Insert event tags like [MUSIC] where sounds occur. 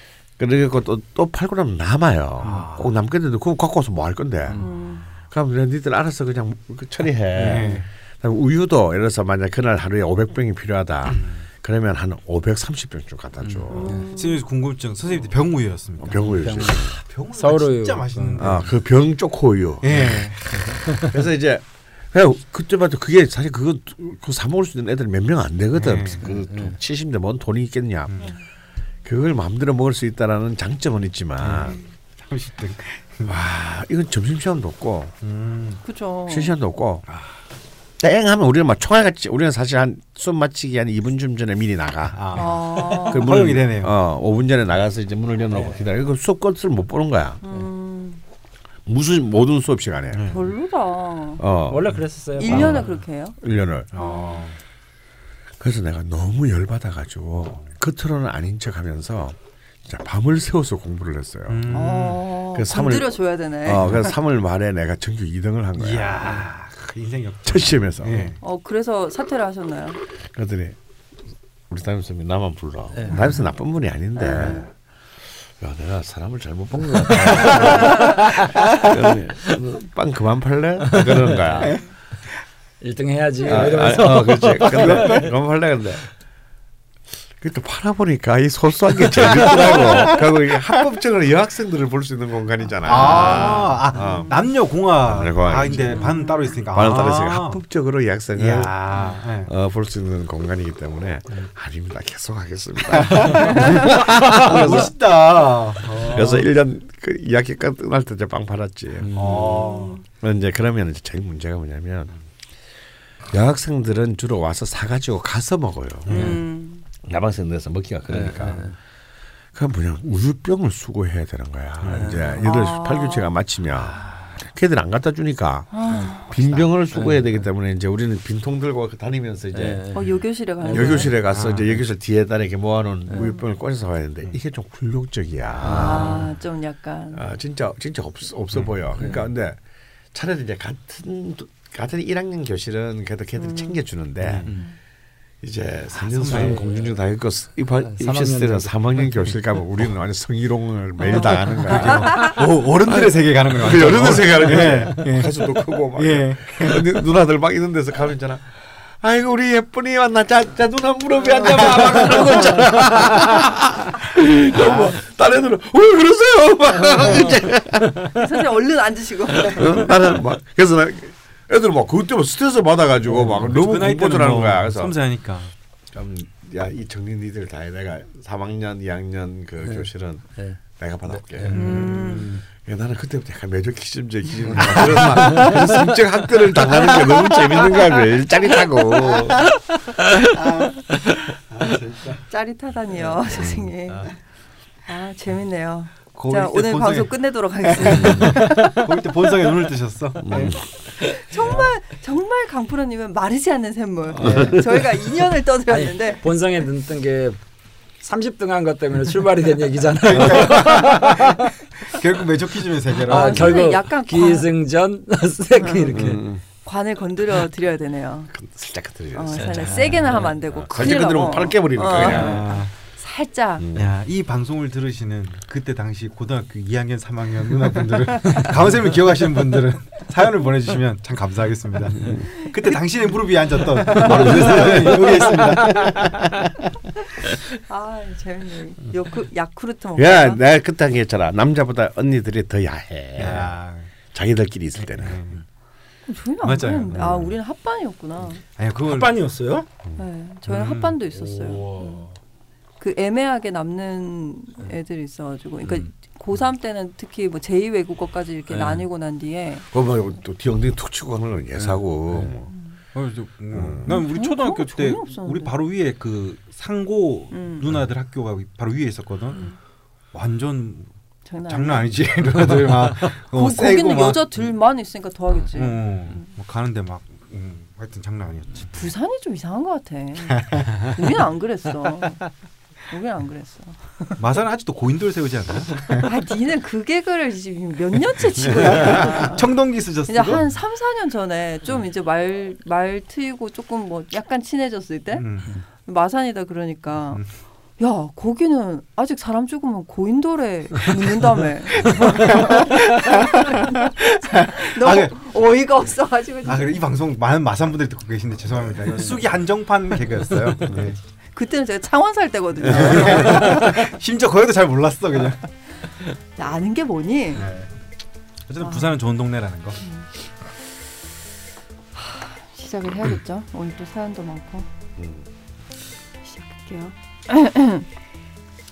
그리고 또 또 팔고 나면 남아요. 꼭 남게 되는데 그거 갖고 와서 뭐 할 건데. 음. 그럼 그냥 니들 알아서 그냥 그 처리해. 네. 그다음에 우유도 예를 들어서 만약 그날 하루에 500병이 필요하다. 그러면 한 530병쯤 갖다 줘. 선생님 궁금증. 선생님 음. 병우유였습니까? 병우유. 병. 아, 병우유 서울우유. 진짜 맛있는데. 아, 그 병 초코우유. 예. 그래서 이제 그냥 그때부터 그게 사실 그거 그사 먹을 수 있는 애들 몇 명 안 되거든. 음, 그 70인데 뭔 돈이 있겠냐. 그걸 마음대로 먹을 수 있다라는 장점은 있지만 30등. 아, 이건 점심 시간도 없고 음. 그죠. 쉬는 시간도 없고 땡 하면 우리는 막 총알같이 우리는 사실 한 숨 마치기 한 2분쯤 전에 미리 나가. 아. 아. 그 문을- 허용이 되네요. 어, 5분 전에 나가서 이제 문을 열어놓고 기다려. 이거 수업 끝을 못 보는 거야. 음, 무슨 모든 수업 시간에. 네. 별로다. 어, 원래 그랬었어요. 일 1년에 그렇게 해요? 1년을. 어. 그래서 내가 너무 열받아가지고 겉으로는 아닌 척하면서 진짜 밤을 새워서 공부를 했어요. 음. 어. 그 삼을- 건드려 줘야 되네. 어, 그래서 3월 말에 내가 전교 2등을 한 거야. 이야 인생 역. 첫 시험에서. 예. 어 그래서 사퇴를 하셨나요? 그랬더니 우리 담임선생님이 나만 불러. 예. 담임선 나쁜 분이 아닌데 야 내가 사람을 잘못 본 것 같아. [LAUGHS] 그러더니 너빵 그만 팔래? 그러는 예. 거야. 1등 해야지. 아, 예, 이러면서 네. 아, [LAUGHS] 어, 그렇지. 근데 그만 팔래 근데. 그또 팔아보니까 이 소소한 게 [LAUGHS] 재밌더라고. 그리고 이게 합법적으로 여학생들을 볼 수 있는 공간이잖아. 아, 아, 어. 남녀 공학. 남녀 공학이지. 아, 근데 반 따로 있으니까. 반은 아. 따로 있으니까 네. 합법적으로 여학생을 이야. 예. 어, 볼 수 있는 공간이기 때문에 음. 아닙니다. 계속 어. 하겠습니다. 아, 멋있다. 어. 그래서 1년 그 이학기 끝날 때 이제 빵 팔았지. 음. 어. 근데 이제 그러면 이제 제일 문제가 뭐냐면 여학생들은 주로 와서 사가지고 가서 먹어요. 음. 남학생들에서 먹기가 그러니까. 그럼 뭐냐 우유병을 수거해야 되는 거야. 이제 얘들 아. 팔교체가 마치면 걔들 안 갖다 주니까 빈 병을 수거해야 되기 때문에 이제 우리는 빈통 들고 다니면서 이제 예. 어 요교실에 가요. 여교실에 가서 이제 여교실 뒤에 다 이렇게 모아놓은 우유병을 꺼내서 와야 되는데 이게 좀 굴욕적이야. 아, 아좀 약간. 아 진짜 진짜 없어 없어 보여. 그러니까 근데 차라리 이제 같은 도- 같은 1학년 교실은 그래도 걔들이 챙겨주는데 이제 3년 수능 공중증 다 겪고 스- 입학- 입시 삼학년 때는 정도. 3학년 교실 가면 우리는 완전 성희롱을 매일 당하는 거야. 오, 뭐, 어른들의 세계 가는 거예요. 그 여러 데서 가는 거야. 가수도 크고 막 예. 언니, 누나들 막 이런 데서 가면 있잖아. 아이고 우리 예쁜이 왔나 자자 누나 무릎에 앉아봐 막 그런 거 있잖아. 그럼 뭐 다른 애들은 왜 그러세요? 막 이제 네, 선생님 얼른 앉으시고. 어? [LAUGHS] 나는 막 그래서 나 애들 막 그것 때문에 스트레스 받아가지고 어, 네, 막 너무 뭐. 공포절하는 거야. 그래서 섬세하니까. 야이 정리 니들 다 해. 내가 3학년, 2학년 그 교실은 네. 내가 받아올게. 음. 야, 나는 그때부터 약간 매적 기침제 기침제 그런 막 그런 성적 학대를 당하는 게 너무 재밌는 거야 그 매일 짜릿하고 짜릿하다니요 음. 선생님. 아 재밌네요. 거울 자 때 오늘 본성에- 방송 끝내도록 하겠습니다. 거기 때 본성에 눈을 뜨셨어. [LAUGHS] 정말 정말 아, 네. 네, 강프로님은 마르지 않는 샘물. 저희가 2년을 떠들었는데 본성에 눈뜬게 30등 한 것 때문에 출발이 된 얘기잖아요. 결국 매적 퀴즈의 세계라. 아, 아, 결국 선생님 약간 음. 과- 기승전 [LAUGHS] 세크 이렇게 관을 건드려 드려야 되네요. 음. 살짝 건드려. 어, 살짝 세게는 하면 안 되고 살짝 큰일 아, 건드리면 나고 팔 깨버리니까 어. 그냥. 음. 아, 살짝 야, 이 방송을 들으시는 그때 당시 고등학교 이학년, 삼학년 누나분들은 [LAUGHS] 강원쌤을 기억하시는 분들은 사연을 보내주시면 참 감사하겠습니다. 그때 당신의 무릎 위에 앉았던 바로 그 사람이 여기 있습니다. 아 재밌네. 요크, 야쿠르트 먹 야, 네. 내가 그때 얘기했잖아. 남자보다 언니들이 더 야해. 야, 자기들끼리 있을 때는. 저희는 맞아요. 음, 음. 안 그랬는데. 아 우리는 합반이었구나. 아니 음. 그걸 합반이었어요? 네, 저희는 합반도 있었어요. 음. 그 애매하게 남는 애들이 있어가지고, 그러니까 음. 고3 때는 특히 뭐 제2 외국어까지 네. 이렇게 나뉘고 난 뒤에 그뭐또 뒤엉덩이 툭 치고 하는 건 예사고. 뭐. 어, 저, 음. 난 우리 초등학교 그런 거뭐때 전혀 없었는데. 우리 바로 위에 그 상고 음. 누나들 학교가 바로 위에 있었거든. 완전 장난. 장난 아니지 [LAUGHS] 누나들 막 고, 어, 세고 네. 그 거기는 막 여자 둘만 있으니까 더 하겠지. 어, 음. 막 가는데 막 음, 하여튼 장난 아니었지. 부산이 좀 이상한 것 같아. 우리는 안 그랬어. 우리는 안 그랬어. 마산은 아직도 고인돌 세우지 않나? 아, 니는 그 개그를 지금 몇 년째 치고 있다. 청동기 쓰셨어? 이제 한 3, 4년 전에 좀 이제 말, 말 트이고 조금 뭐 약간 친해졌을 때 음. 마산이다 그러니까 음. 야 거기는 아직 사람 죽으면 고인돌에 [LAUGHS] 묻는다며 너무 아, 그래. 어이가 없어가지고 아 그래 이 방송 많은 마산 분들이 듣고 계신데 죄송합니다. 이거 쑥이 한정판 [LAUGHS] 개그였어요. 네. 그때는 제가 창원 살 [LAUGHS] 때거든요 심지어 거기도 잘 몰랐어 그냥. 아는 게 뭐니 네. 어쨌든 부산은 좋은 동네라는 거. 시작을 해야겠죠 오늘 또 사연도 많고 시작할게요